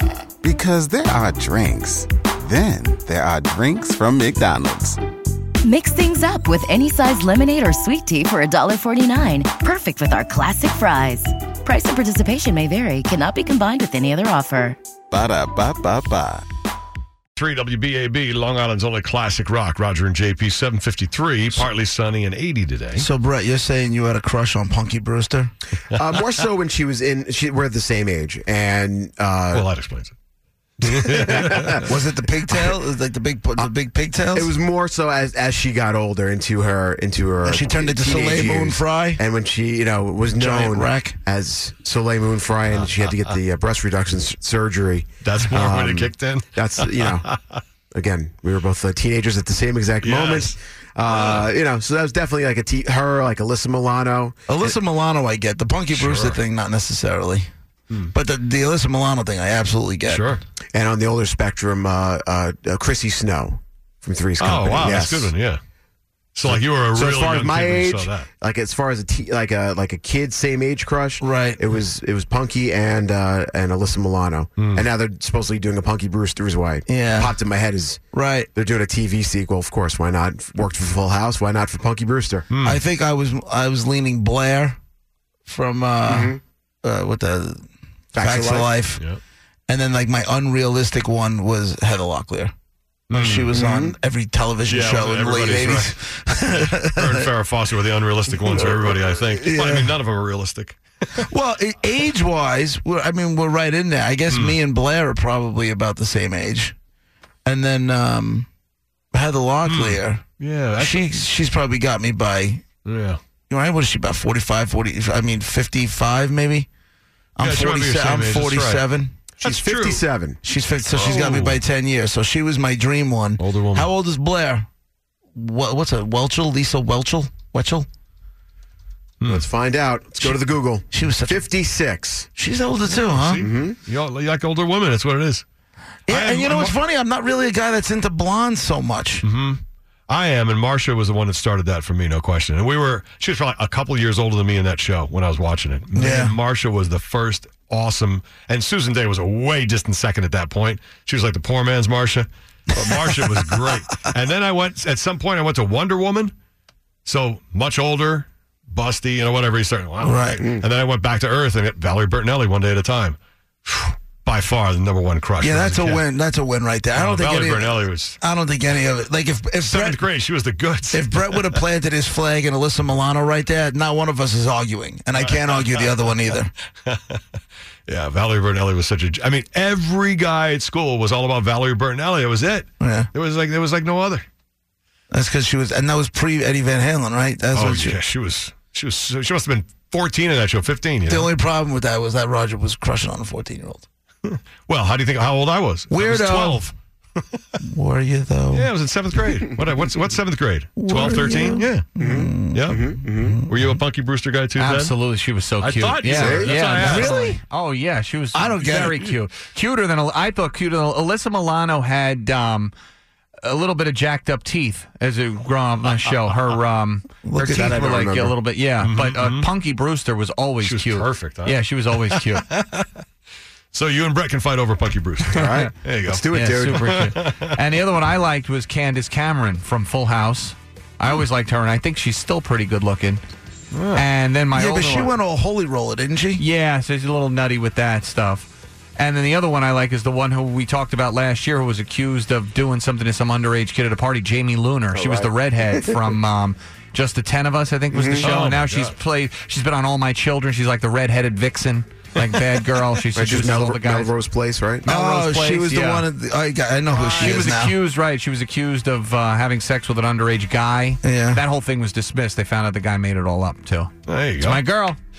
Because there are drinks, then there are drinks from McDonald's. Mix things up with any size lemonade or sweet tea for $1.49. Perfect with our classic fries. Price and participation may vary, cannot be combined with any other offer. Ba da ba ba ba. 3 WBAB, Long Island's only classic rock. Roger and JP, 753, partly sunny and 80 today. So, Brett, you're saying you had a crush on Punky Brewster? Uh, more so when she was in, she, we're the same age. And uh, Well, that explains it. Was it the pigtail? It was like the big, the big pigtails. it was more so as, as she got older into her, into her. And she turned into teenage Soleil Moon years. Frye? And when she, you know, was Giant known rack? as Soleil Moon Fry and she had to get the uh, breast reduction s- surgery. That's more when it Um, kicked in. That's you know, again, we were both uh, teenagers at the same exact Yes. moment. Uh, you know, so that was definitely like a te- her, like Alyssa Milano. Alyssa Milano, I get the Punky Brewster thing, not necessarily, but the, the Alyssa Milano thing, I absolutely get. Sure. and on the older spectrum, uh, uh, uh, Chrissy Snow from Three's Oh, Company. wow. yes. That's a good one, yeah. So, like, you were a So really as far young as my kid when you age, saw that. like as far as a te- like a like a kid same age crush, Right. It was it was Punky and uh, and Alyssa Milano, and now they're supposedly doing a Punky Brewster's Way. Yeah. popped in my head is Right. they're doing a TV sequel. Of course, why not? Worked for Full House, why not for Punky Brewster? I think I was I was leaning Blair from uh, uh what the Facts of Life, Yeah. and then like my unrealistic one was Heather Locklear. She was on every television Yeah, show well, in the late everybody's eighties. Her and Farrah Fawcett were the unrealistic ones for everybody, I think. Well, I mean, none of them are realistic. Well, age wise, I mean, we're right in there. I guess Hmm. me and Blair are probably about the same age, and then um, Heather Locklear. Yeah. Hmm. that's- She she's probably got me by yeah. you know, what is she about 45, 40, I mean 55 maybe? I'm Yeah, she might be the 47. same I'm age, that's right. 47. She's That's true. fifty seven. She's 50, so she's got me Oh. by 10 years. So she was my dream one. Older woman. How old is Blair? What, what's it? Welchel? Lisa Welchel? Welchel? Let's find out. Let's go to the Google. She was such a, 56. She's older too, huh? See? Mm-hmm. You all- you like older women. That's what it is. Yeah, I am- and you know I'm- what's funny? I'm not really a guy that's into blondes so much. I am, and Marsha was the one that started that for me, no question. And we were, she was probably a couple years older than me in that show when I was watching it. Yeah. Marsha was the first awesome, and Susan Day was a way distant second at that point. She was like the poor man's Marsha, but Marsha was great. And then I went, at some point, I went to Wonder Woman. So much older, busty, you know, whatever. He's starting, wow. Right. And then I went back to Earth and got Valerie Bertinelli one day at a time. By far the number one crush. Yeah, when I was that's a kid. win. That's a win right there. I Oh, don't think Valerie any. Bertinelli was I don't think any of it. Like if if seventh Brett, grade. She was the goods. if Brett would have planted his flag and Alyssa Milano right there, not one of us is arguing, and I can't argue the other one either. Yeah, Valerie Bertinelli was such a. I mean, every guy at school was all about Valerie Bertinelli. It was it. Yeah. There was like there was like no other. That's because she was, and that was pre Eddie Van Halen, right? That's oh what she. yeah, she was. She was. She must have been fourteen in that show. Fifteen. You The know? only problem with that was that Roger was crushing on a fourteen-year-old. well, how do you think how old I was? I was Weirdo. Twelve. Were you though? Yeah, I was in seventh grade. What? What's what's seventh grade? 12, 13? Yeah. Mm-hmm. Yeah. Were you a Punky Brewster guy too? then? Absolutely, she was so I cute. thought you yeah, said- that's yeah, why I asked. definitely. Oh yeah, she was. I don't get very it. cute, cuter than Al- I thought. Cuter than Alyssa Milano had um, a little bit of jacked up teeth as a growing up on the show. Her um, her Look at teeth that, I were don't like remember. a little bit, yeah. But uh, Punky Brewster was always Mm-hmm, She was cute, perfect, huh? Yeah, she was always cute. So you and Brett can fight over Punky Brewster. All right. There you go. Let's do it, yeah, dude. super cute. And the other one I liked was Candace Cameron from Full House. I always liked her, and I think she's still pretty good looking. And then my Yeah, older but she one- went all holy roller, didn't she? Yeah, so he's a little nutty with that stuff. And then the other one I like is the one who we talked about last year, who was accused of doing something to some underage kid at a party. Jamie Oh, Lunar, she was the redhead from um, just the ten of us, I think was the Mm-hmm. show. Oh, and now my she's God. played. She's been on All My Children. She's like the redheaded vixen, like bad girl. She Which seduces is all Mel- the guys. Melrose Place, right? Melrose oh, she Place, was the yeah. one. At the, I, got- I know who she, She is was now. accused, right? She was accused of uh, having sex with an underage guy. Yeah. that whole thing was dismissed. They found out the guy made it all up too. There you It's go. my girl.